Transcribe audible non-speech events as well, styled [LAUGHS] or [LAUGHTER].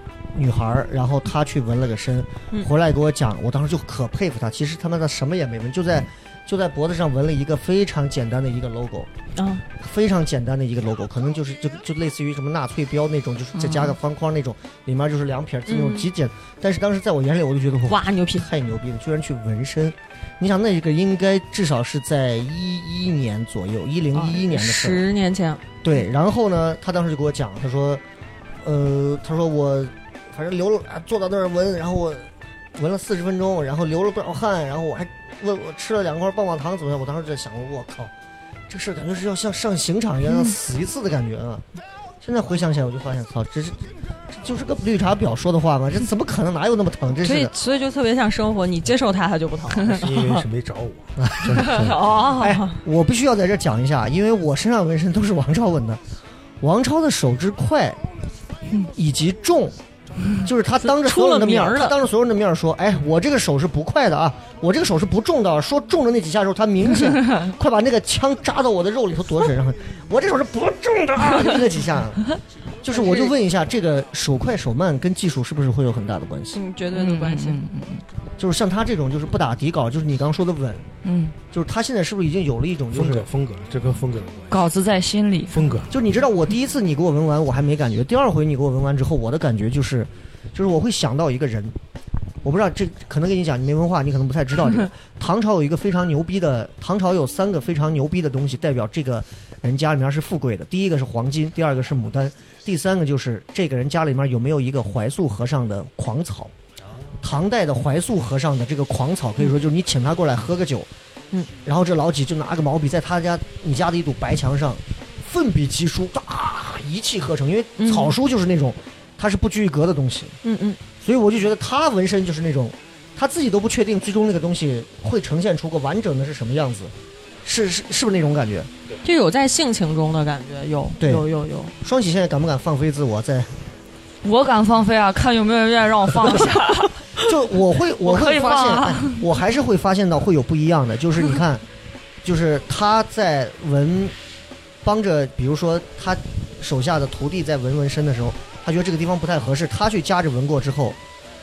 女孩儿，然后她去纹了个身，嗯回来给我讲，我当时就可佩服她。其实他妈的什么也没纹，就在就在脖子上纹了一个非常简单的一个 logo。啊，非常简单的一个 logo，可能就是就就类似于什么纳粹标那种，就是再加个方框那种，里面就是两撇字那种嗯极简。但是当时在我眼里，我就觉得哇，哇，牛皮，太牛逼了，居然去纹身。你想那个应该至少是在一一年左右，一零一一年的事儿。十年前，对，然后呢，他当时就给我讲，他说，呃，他说我反正流了，啊坐到那儿纹，然后我纹了四十分钟，然后流了不少汗，然后我还问我吃了两块棒棒糖怎么样？我当时就在想，我靠，这个事儿感觉是要像上刑场一样，要死一次的感觉啊！现在回想起来，我就发现，操，这是这就是个绿茶婊说的话吗？这怎么可能？哪有那么疼？真所是以的。所以就特别像生活，你接受它，它就不疼了。是因为是没 [LAUGHS] 找我，真的真的哎哦，我必须要在这儿讲一下，因为我身上纹身都是王超纹的。王超的手之快以及重，就是他当着所有人的面嗯出儿，了名儿了他当着所有人的面儿说：“哎，我这个手是不快的啊，我这个手是不重的啊。”说重的那几下的时候，他明 [LAUGHS] 显快把那个枪扎到我的肉里头多神上。我这手是不重的 [LAUGHS] 啊，就那几下。就是我就问一下，这个手快手慢跟技术是不是会有很大的关系？嗯，绝对嗯的关系。嗯嗯就是像他这种，就是不打底稿，就是你刚说的稳，嗯，就是他现在是不是已经有了一种就风是格风格，这跟风格有关系。稿子在心里。风格，就你知道，我第一次你给我纹完，我还没感觉；第二回你给我纹完之后，我的感觉就是，就是我会想到一个人。我不知道这可能跟你讲，你没文化，你可能不太知道这个。唐朝有一个非常牛逼的，唐朝有三个非常牛逼的东西代表这个人家里面是富贵的。第一个是黄金，第二个是牡丹，第三个就是这个人家里面有没有一个怀素和尚的狂草。唐代的怀素和尚的这个狂草，可以说就是你请他过来喝个酒，嗯，然后这老几就拿个毛笔在他家你家的一堵白墙上奋笔疾书，啊，一气呵成。因为草书就是那种，它是不拘一格的东西，嗯嗯，所以我就觉得他纹身就是那种，他自己都不确定最终那个东西会呈现出个完整的是什么样子，是是是不是那种感觉？嗯就有在性情中的感觉，有对有有有，双喜现在敢不敢放飞自我在？我敢放飞啊，看有没有人愿意让我放一下。就我 [LAUGHS] 会，我可会以发现，放啊哎我还是会发现到会有不一样的，就是你看，就是他在纹，帮着，比如说他手下的徒弟在纹纹身的时候，他觉得这个地方不太合适，他去夹着纹过之后，